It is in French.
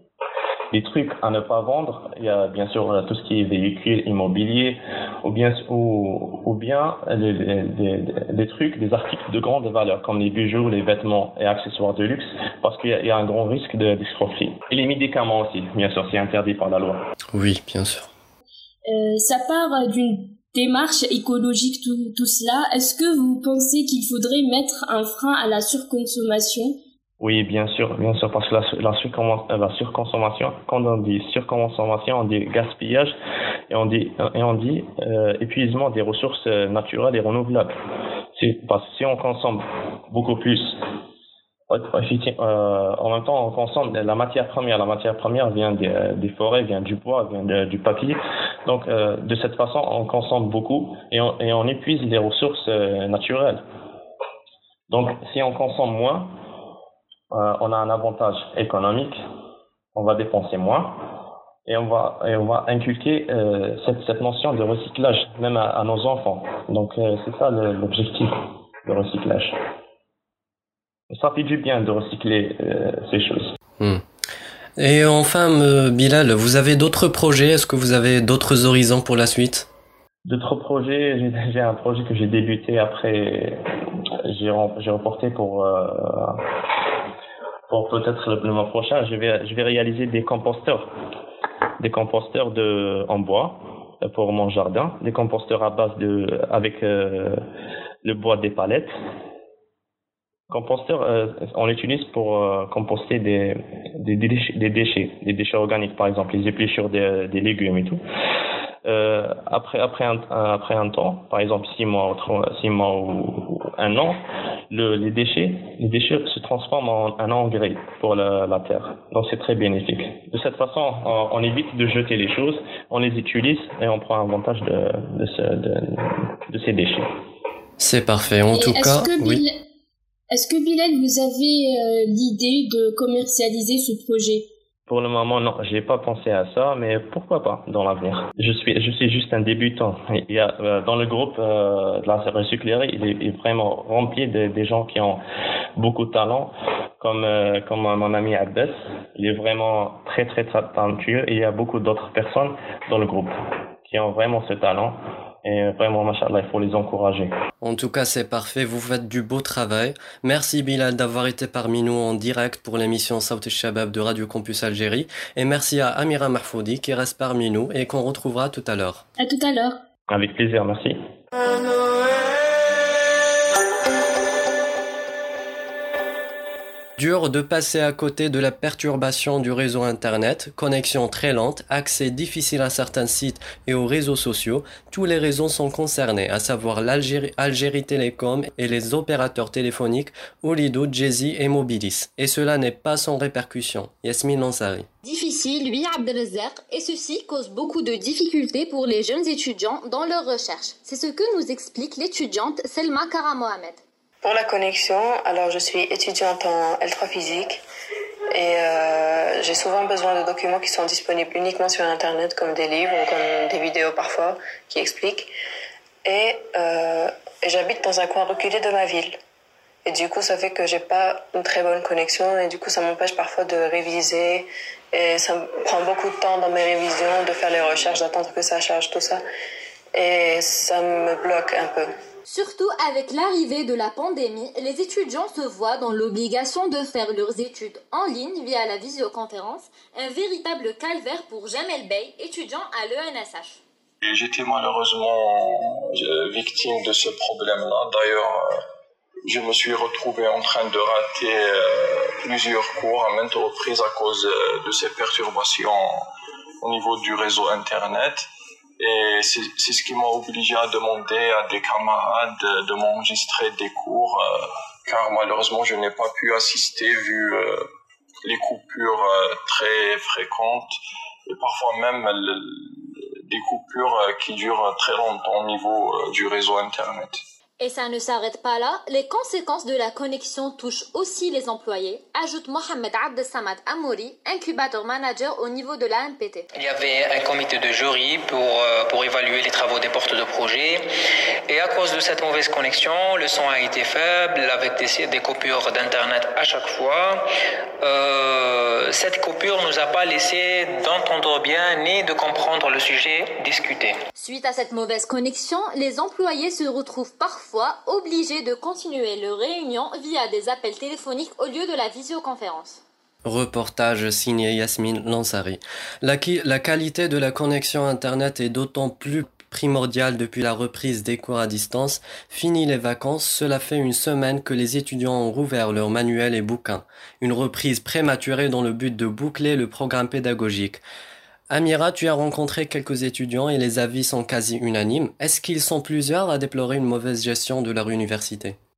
Les trucs à ne pas vendre, il y a bien sûr tout ce qui est véhicule immobilier, ou bien, ou, ou bien les, les, les, trucs, des articles de grande valeur, comme les bijoux, les vêtements et accessoires de luxe, parce qu'il y, a un grand risque d'escroquerie. et les médicaments aussi, bien sûr, c'est interdit par la loi. Oui, bien sûr. Euh, ça part d'une démarche écologique, tout, tout cela, est-ce que vous pensez qu'il faudrait mettre un frein à la surconsommation? Oui, bien sûr, bien sûr, parce que la, la, la surconsommation, quand on dit surconsommation, on dit gaspillage et on dit, euh, épuisement des ressources naturelles et renouvelables. Si on consomme beaucoup plus euh, en même temps, on consomme la matière première. La matière première vient des, forêts, vient du bois, vient du papier. Donc, euh, de cette façon, on consomme beaucoup et on, épuise les ressources euh, naturelles. Donc, si on consomme moins, euh, on a un avantage économique. On va dépenser moins et on va inculquer euh, cette, notion de recyclage même à, à nos enfants. Donc, c'est ça l'objectif de recyclage ça fait du bien de recycler euh, ces choses. Hmm. Et enfin, Bilal, vous avez d'autres projets? Est-ce que vous avez d'autres horizons pour la suite? D'autres projets, j'ai un projet que j'ai débuté après, j'ai reporté pour, euh, pour peut-être le, mois prochain, je vais, je vais réaliser des composteurs, des composteurs de, en bois pour mon jardin, des composteurs à base de, avec euh, le bois des palettes Composteur, euh, on l'utilise pour euh, composter des, des, déchets, des, déchets, des déchets organiques, par exemple, les épluchures des, des légumes et tout. Euh, après, après, un, après un temps, par exemple six mois, six mois ou, un an, le, les déchets, les déchets se transforment en un engrais pour la, la terre. Donc c'est très bénéfique. De cette façon, on, on, évite de jeter les choses, on les utilise et on prend avantage de, de, ce, de, de ces déchets. C'est parfait. En tout cas, oui. Est-ce que Bilal, vous avez euh, l'idée de commercialiser ce projet? Pour le moment, non, j'ai pas pensé à ça, mais pourquoi pas dans l'avenir. Je suis, je suis juste un débutant. Il y a euh, dans le groupe euh, de la recyclerie, il est, vraiment rempli de, des gens qui ont beaucoup de talent, comme euh, comme mon ami Abbas. Il est vraiment très très, très talentueux il y a beaucoup d'autres personnes dans le groupe qui ont vraiment ce talent et vraiment, machallah, il faut les encourager. En tout cas, c'est parfait. Vous faites du beau travail. Merci Bilal d'avoir été parmi nous en direct pour l'émission Saut Shabab de Radio Campus Algérie. Et merci à Amira Mahfoudi qui reste parmi nous et qu'on retrouvera tout à l'heure. À tout à l'heure. Avec plaisir, merci. Dur de passer à côté de la perturbation du réseau Internet, connexion très lente, accès difficile à certains sites et aux réseaux sociaux. Tous les réseaux sont concernés, à savoir l'Algérie Algérie Télécom et les opérateurs téléphoniques Olido, Jay-Z et Mobilis. Et cela n'est pas sans répercussion. Yasmine Lansari. Difficile, lui, Abdelazar, et ceci cause beaucoup de difficultés pour les jeunes étudiants dans leurs recherches. C'est ce que nous explique l'étudiante Selma Kara Mohamed. Pour la connexion, alors je suis étudiante en L3 physique et euh, j'ai souvent besoin de documents qui sont disponibles uniquement sur Internet, comme des livres ou comme des vidéos parfois qui expliquent. Et, euh, j'habite dans un coin reculé de ma ville. Et du coup, ça fait que j'ai pas une très bonne connexion et du coup, ça m'empêche parfois de réviser et ça me prend beaucoup de temps dans mes révisions, de faire les recherches, d'attendre que ça charge, tout ça. Et ça me bloque un peu. Surtout avec l'arrivée de la pandémie, les étudiants se voient dans l'obligation de faire leurs études en ligne via la visioconférence, un véritable calvaire pour Jamel Bey, étudiant à l'ENSH. J'étais malheureusement euh, victime de ce problème-là. D'ailleurs, euh, je me suis retrouvé en train de rater euh, plusieurs cours à maintes reprises à cause de ces perturbations au niveau du réseau Internet. Et c'est ce qui m'a obligé à demander à des camarades de, m'enregistrer des cours, euh, car malheureusement je n'ai pas pu assister vu euh, les coupures euh, très fréquentes et parfois même des coupures qui durent très longtemps au niveau du réseau Internet. Et ça ne s'arrête pas là, les conséquences de la connexion touchent aussi les employés, ajoute Mohamed Abdesamad Amouri, incubateur manager au niveau de la MPT. Il y avait un comité de jury pour, euh, pour évaluer les travaux des portes de projet. Et à cause de cette mauvaise connexion, le son a été faible, avec des, des coupures d'Internet à chaque fois. Euh, cette coupure nous a pas laissé d'entendre bien ni de comprendre le sujet discuté. Suite à cette mauvaise connexion, les employés se retrouvent parfois obligés de continuer leurs réunions via des appels téléphoniques au lieu de la visioconférence. Reportage signé Yasmine Lansari. La, la qualité de la connexion Internet est d'autant plus primordiale depuis la reprise des cours à distance. Fini les vacances, cela fait une semaine que les étudiants ont rouvert leurs manuels et bouquins. Une reprise prématurée dans le but de boucler le programme pédagogique. Amira, tu as rencontré quelques étudiants et les avis sont quasi unanimes. Est-ce qu'ils sont plusieurs à déplorer une mauvaise gestion de leur université?